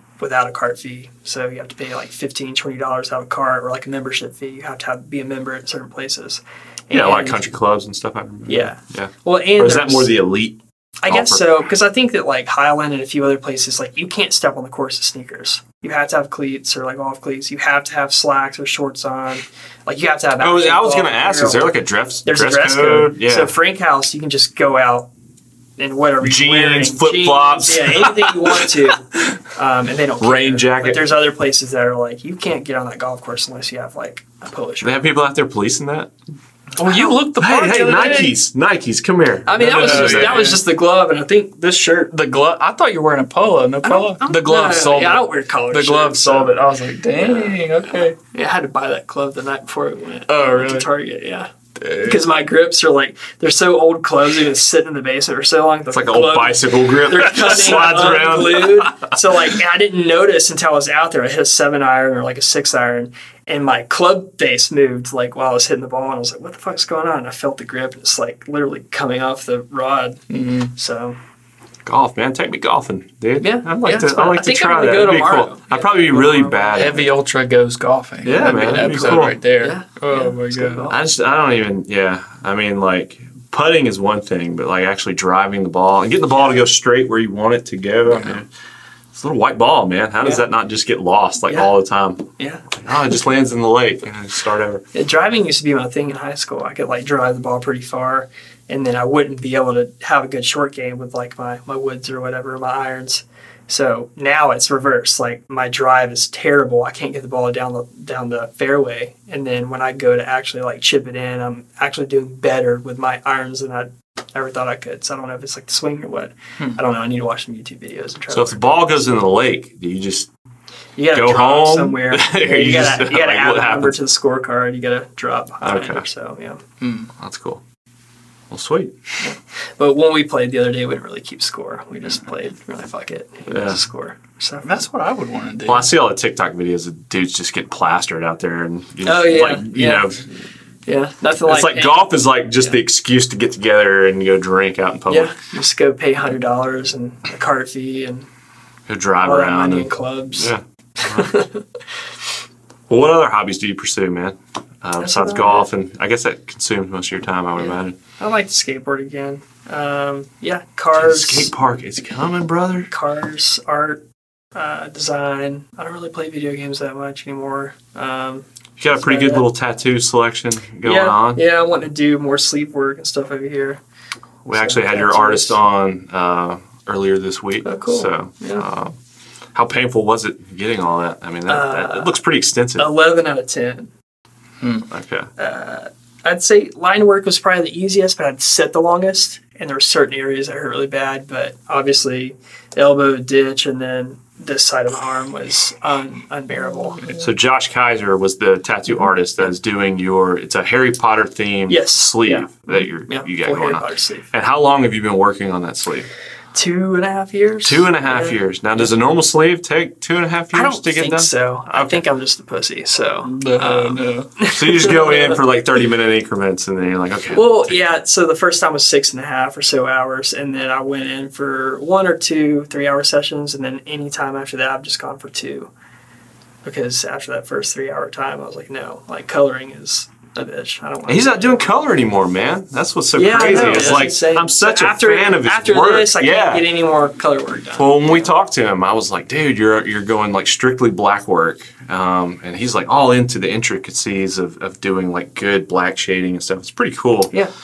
without a cart fee, so you have to pay like 15 dollars out of cart or like a membership fee. You have to have, be a member at certain places. yeah, like And- country clubs and stuff. I remember. Yeah. yeah. Well, and Or is that there's- more the elite? I guess offer? so because I think that like Highland and a few other places, like you can't step on the course in sneakers. You have to have cleats or like golf cleats. You have to have slacks or shorts on. Like you have to have. Oh, actual I was going to golf ask. apparel. Is there like a dress? There's dress, a dress code? code. Yeah. So Frank House, you can just go out in whatever you're Jeans, wearing. flip-flops. jeans, yeah, anything you want to, um, and they don't care. Rain jacket. But there's other places that are like you can't get on that golf course unless you have like a polo they shirt. have people out there policing that. Well, you looked the part. Hey, hey, the other day. Nikes, Nikes, come here. I mean, No, that was no, just yeah, that was yeah. just the glove, and I think this shirt. The glove. I thought you were wearing a polo. No I don't- polo. I don't- The no, glove no, no, sold Yeah, I it. don't wear college. The glove shirts, sold so- it. I was like, dang. Okay. Yeah, I had to buy that glove the night before it went Oh, to really? Target. Yeah. Dude. Because my grips are like they're so old clubs, they've been sitting in the basement for so long. It's like an old bicycle grip. they're cutting Slides around. unglued. so like I didn't notice until I was out there. I hit a seven iron or like a six iron, and my club face moved like while I was hitting the ball, and I was like, "What the fuck's going on?" And I felt the grip, and it's like literally coming off the rod. Mhm. So Golf, man. Take me golfing, dude. Yeah, I'd like yeah, to. it's I'd fun. like I to think I'm try gonna that. go It'd be cool. tomorrow. I'd probably be really Tomorrow. bad. at it. Heavy Ultra goes golfing. Yeah, That'd be man, an that'd be episode cool. right there. Yeah, oh yeah, my let's go god. golf. I just. I don't even. Yeah. I mean, like putting is one thing, but like actually driving the ball and getting the ball to go straight where you want it to go. I mean, it's a little white ball, man. How does Yeah. that not just get lost like Yeah. all the time? yeah, Oh, it just lands in the lake and then start over. Yeah, driving used to be my thing in high school. I could like drive the ball pretty far, and then I wouldn't be able to have a good short game with like my my woods or whatever my irons. So now it's reverse. Like my drive is terrible. I can't get the ball down the down the fairway, and then when I go to actually like chip it in, I'm actually doing better with my irons than I ever thought I could. So I don't know if it's like the swing or what. I don't know. I need to watch some YouTube videos and try. Hmm. So to if the ball goes in the lake, do you just you gotta Go drop home. somewhere. Yeah, You you gotta just- you gotta like, what add a number happens? to the scorecard. You gotta drop behind Okay. or so. Yeah. That's cool. Well, sweet. But when we played the other day, we didn't really keep score. We just played. We're like, fuck it, we Yeah. just score. So That's what I would want to do. Well, I see all the TikTok videos of dudes just getting plastered out there and you know, Oh, yeah, like you yeah. know Yeah, nothing it's like golf is like just the excuse to get together and go drink out in public, Yeah, just go pay hundred dollars and a cart fee and go drive all that around. money in And, clubs. yeah. well, what other hobbies do you pursue, man? Uh, besides about golf, and I guess that consumes most of your time, I would Yeah. imagine. I like to skateboard again. Um, yeah, cars, Skate park is coming, brother. cars, art, uh, design. I don't really play video games that much anymore. Um, You got a pretty good little tattoo selection going yeah, on. yeah, I want to do more sleep work and stuff over here. We So, actually had your that's artist nice. on uh, earlier this week. Oh, cool. So, Yeah. uh, how painful was it getting all that? I mean, that, that, Uh, it looks pretty extensive. Eleven out of ten. okay. I'd say line work was probably the easiest, but I'd sit the longest. And there were certain areas that hurt really bad, but obviously elbow, ditch, and then this side of the arm was un- unbearable. So Josh Kaiser was the tattoo artist that is doing your. It's a Harry Potter themed Yes, sleeve yeah. that you're Yeah, you got full going Harry on. Potter sleeve. And how long have you been working on that sleeve? Two and a half years. Two and a half Yeah. years. Now, does a normal sleeve take two and a half I years don't to get think done? so. I Okay. think I'm just a pussy. So, No, uh, no. So you just go in for like thirty minute increments, and then you're like, okay. well, yeah. So the first time was six and a half or so hours, and then I went in for one or two three-hour sessions, and then any time after that, I've just gone for two, because after that first three-hour time, I was like, no, like coloring is a bitch. I don't want. And he's not doing color anymore, man. That's what's so Yeah, I crazy. know, It's that's like insane. I'm such So a after, fan of his after work. this, I yeah. can't get any more color work done. Well, when we talked to him, I was like, dude, you're you're going like strictly black work, um, and he's like all into the intricacies of, of doing like good black shading and stuff. It's pretty cool. yeah,